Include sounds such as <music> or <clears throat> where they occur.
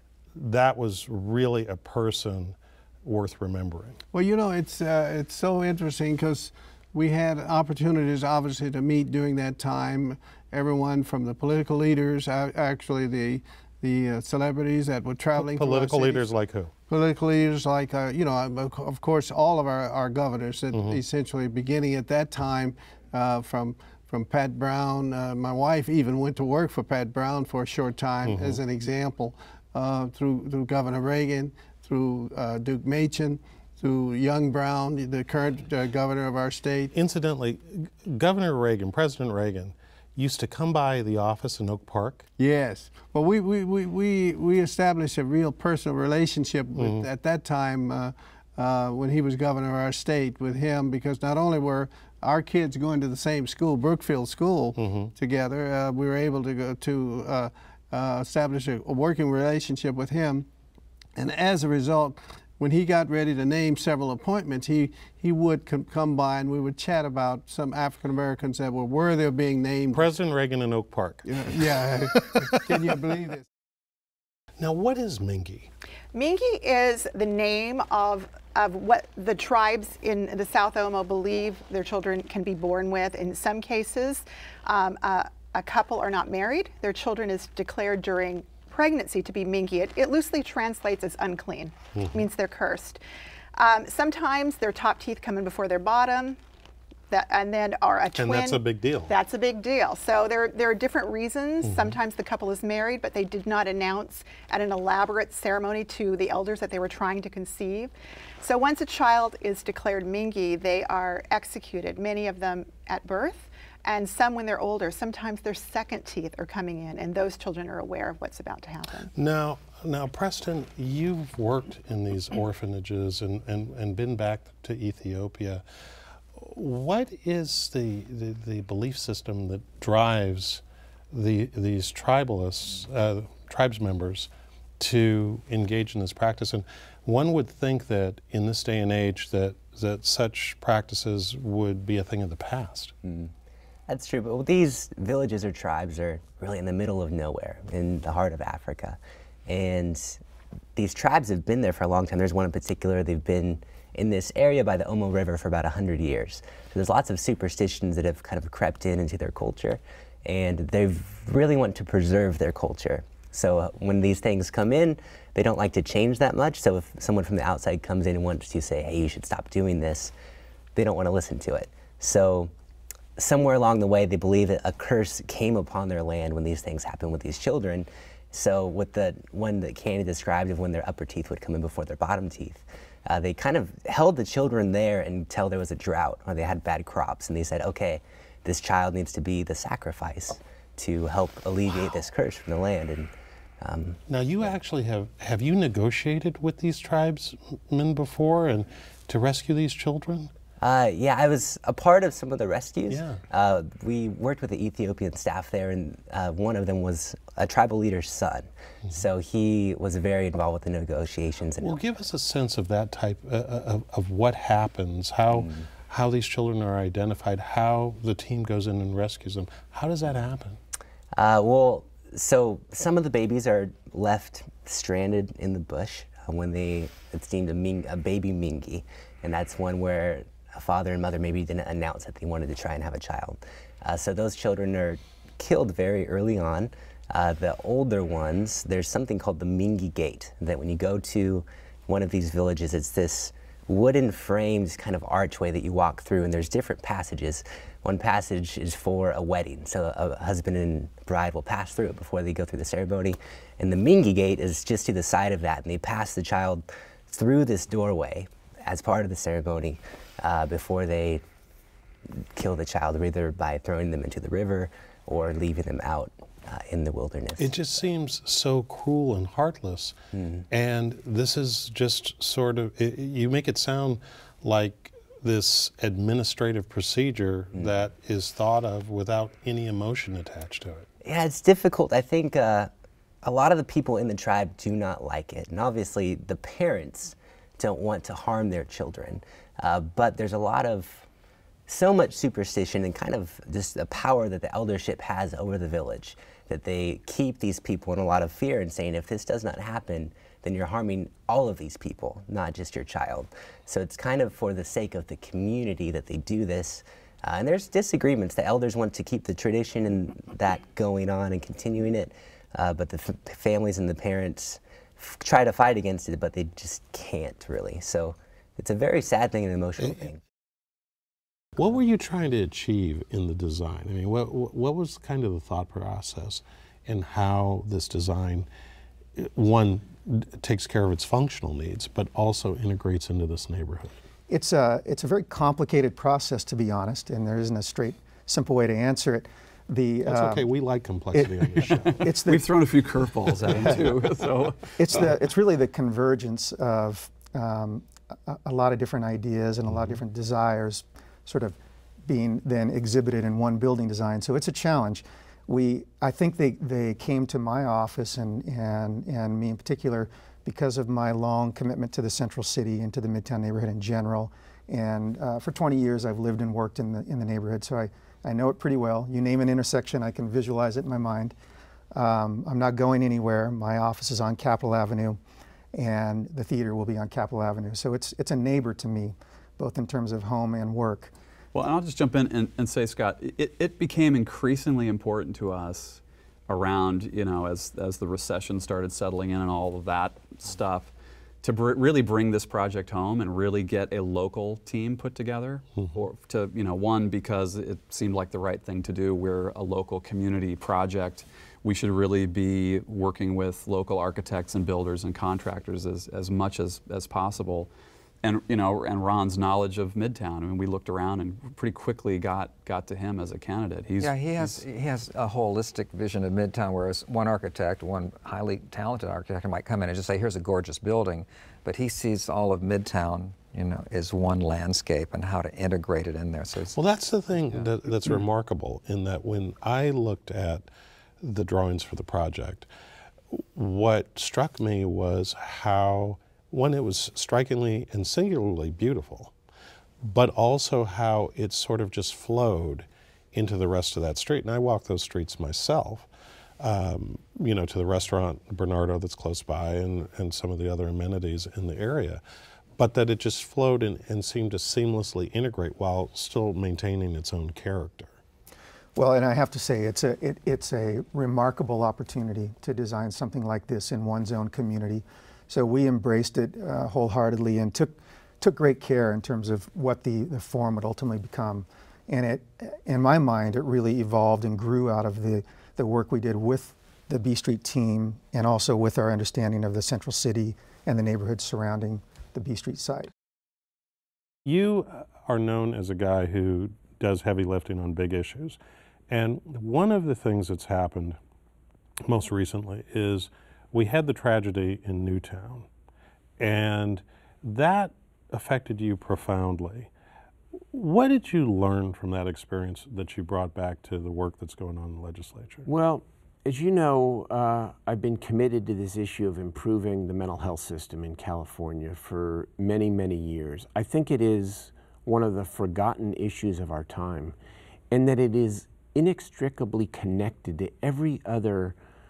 that was really a person worth remembering. Well, you know, it's uh, it's so interesting because we had opportunities, obviously, to meet during that time. Everyone from the political leaders, actually the the uh, celebrities that were traveling. Political leaders like who? Political leaders like, uh, you know, of course, all of our, our governors, mm -hmm. essentially beginning at that time uh, from from Pat Brown. Uh, my wife even went to work for Pat Brown for a short time, mm -hmm. as an example uh, through, through Governor Reagan, through uh, Deukmejian, through Young Brown, the current uh, governor of our state. Incidentally, Governor Reagan, President Reagan, used to come by the office in Oak Park? Yes. Well, we, we, we, we, we established a real personal relationship with, mm -hmm. at that time uh, uh, when he was governor of our state with him because not only were our kids going to the same school, Brookfield School, mm -hmm. together, uh, we were able to go to uh, establish a, a, working relationship with him. And as a result, when he got ready to name several appointments, he, he would come by and we would chat about some African Americans that were worthy of being named. President Reagan in Oak Park. Yeah, yeah. <laughs> can you believe this? Now, what is Mingi? Mingi is the name of, of what the tribes in the South Omo believe their children can be born with. In some cases, um, uh, a couple are not married, their children is declared during pregnancy to be mingi. It, it loosely translates as unclean, mm -hmm. means they're cursed. Um, sometimes their top teeth come in before their bottom, that, and then are a twin. And that's a big deal. That's a big deal. So there, there are different reasons. Mm -hmm. Sometimes the couple is married, but they did not announce at an elaborate ceremony to the elders that they were trying to conceive. So once a child is declared mingi, they are executed, many of them at birth and some when they're older, sometimes their second teeth are coming in, and those children are aware of what's about to happen. Now, now, Preston, you've worked in these <clears throat> orphanages and, and, and been back to Ethiopia. What is the, the, the belief system that drives the, these tribalists, uh, tribes members, to engage in this practice? And one would think that in this day and age that, that such practices would be a thing of the past. Mm. That's true, but these villages or tribes are really in the middle of nowhere, in the heart of Africa. And these tribes have been there for a long time. There's one in particular, they've been in this area by the Omo River for about 100 years. So there's lots of superstitions that have kind of crept in into their culture, and they really want to preserve their culture. So uh, when these things come in, they don't like to change that much. So if someone from the outside comes in and wants to say, hey, you should stop doing this, they don't want to listen to it. So somewhere along the way, they believe that a curse came upon their land when these things happened with these children. So with the one that Candy described of when their upper teeth would come in before their bottom teeth, uh, they kind of held the children there until there was a drought or they had bad crops, and they said, okay, this child needs to be the sacrifice to help alleviate wow. this curse from the land. And um, now you yeah. actually have have you negotiated with these tribesmen before and to rescue these children? Uh, yeah, I was a part of some of the rescues. Yeah. Uh, we worked with the Ethiopian staff there, and uh, one of them was a tribal leader's son. Mm-hmm. So he was very involved with the negotiations. And well, give us a sense of that type uh, uh, of, of, what happens, how, mm. how these children are identified, how the team goes in and rescues them. How does that happen? Uh, well, so some of the babies are left stranded in the bush when they it's deemed a, ming, a baby mingi, and that's one where a father and mother maybe didn't announce that they wanted to try and have a child. Uh, so those children are killed very early on. Uh, the older ones, there's something called the Mingi Gate, that when you go to one of these villages, it's this wooden framed kind of archway that you walk through, and there's different passages. One passage is for a wedding, so a husband and bride will pass through it before they go through the ceremony. And the Mingi Gate is just to the side of that, and they pass the child through this doorway as part of the ceremony uh, before they kill the child, either by throwing them into the river or leaving them out uh, in the wilderness. It just seems so cruel and heartless. Mm. And this is just sort of, it, you make it sound like this administrative procedure mm. that is thought of without any emotion attached to it. Yeah, it's difficult. I think uh, a lot of the people in the tribe do not like it. And obviously, the parents don't want to harm their children. Uh, but there's a lot of so much superstition and kind of just the power that the eldership has over the village that they keep these people in a lot of fear and saying if this does not happen then you're harming all of these people not just your child. So it's kind of for the sake of the community that they do this. Uh, and there's disagreements. The elders want to keep the tradition and that going on and continuing it. Uh, but the families and the parents try to fight against it but they just can't really so it's a very sad thing and emotional thing. What were you trying to achieve in the design? I mean, what, what was kind of the thought process and how this design, uh, one, takes care of its functional needs, but also integrates into this neighborhood? It's a, it's a very complicated process, to be honest, and there isn't a straight, simple way to answer it. The, That's uh, okay. We like complexity it, on this show. <laughs> It's the, We've thrown a few curveballs at him too. <laughs> So it's the it's really the convergence of um, a, a, lot of different ideas and a lot of mm-hmm. different desires sort of being then exhibited in one building design. So it's a challenge. We, I think they, they came to my office and, and, and me in particular because of my long commitment to the central city and to the Midtown neighborhood in general. And uh, for 20 years, I've lived and worked in the, in the neighborhood, so I, I know it pretty well. You name an intersection, I can visualize it in my mind. Um, I'm not going anywhere. My office is on Capitol Avenue and the theater will be on Capitol Avenue. So it's, it's a neighbor to me, both in terms of home and work. Well, I'll just jump in and, and say, Scott, it, it, became increasingly important to us around, you know, as, as the recession started settling in and all of that stuff, to br really bring this project home and really get a local team put together. Mm -hmm. Or to, you know, one, because it seemed like the right thing to do. We're a local community project we should really be working with local architects and builders and contractors as, as much as, as possible. And, you know, and Ron's knowledge of Midtown. I mean, we looked around and pretty quickly got, got to him as a candidate. He's, yeah, he has, he has a holistic vision of Midtown, whereas one architect, one highly talented architect might come in and just say, here's a gorgeous building, but he sees all of Midtown you know, is one landscape and how to integrate it in there. So well, that's the thing yeah. that, that's remarkable in that when I looked at the drawings for the project. What struck me was how, one, it was strikingly and singularly beautiful, but also how it sort of just flowed into the rest of that street. And I walk those streets myself, um, you know, to the restaurant Bernardo that's close by and, and some of the other amenities in the area. But that it just flowed and, and seemed to seamlessly integrate while still maintaining its own character. Well, and I have to say, it's a, it, it's a remarkable opportunity to design something like this in one's own community. So we embraced it uh, wholeheartedly and took, took great care in terms of what the, the form would ultimately become. And it, in my mind, it really evolved and grew out of the, the work we did with the B Street team and also with our understanding of the central city and the neighborhoods surrounding the B Street site. You are known as a guy who does heavy lifting on big issues. And one of the things that's happened most recently is we had the tragedy in Newtown. And that affected you profoundly. What did you learn from that experience that you brought back to the work that's going on in the legislature? Well, as you know, uh, I've been committed to this issue of improving the mental health system in California for many, many years. I think it is one of the forgotten issues of our time, and that it is inextricably connected to every other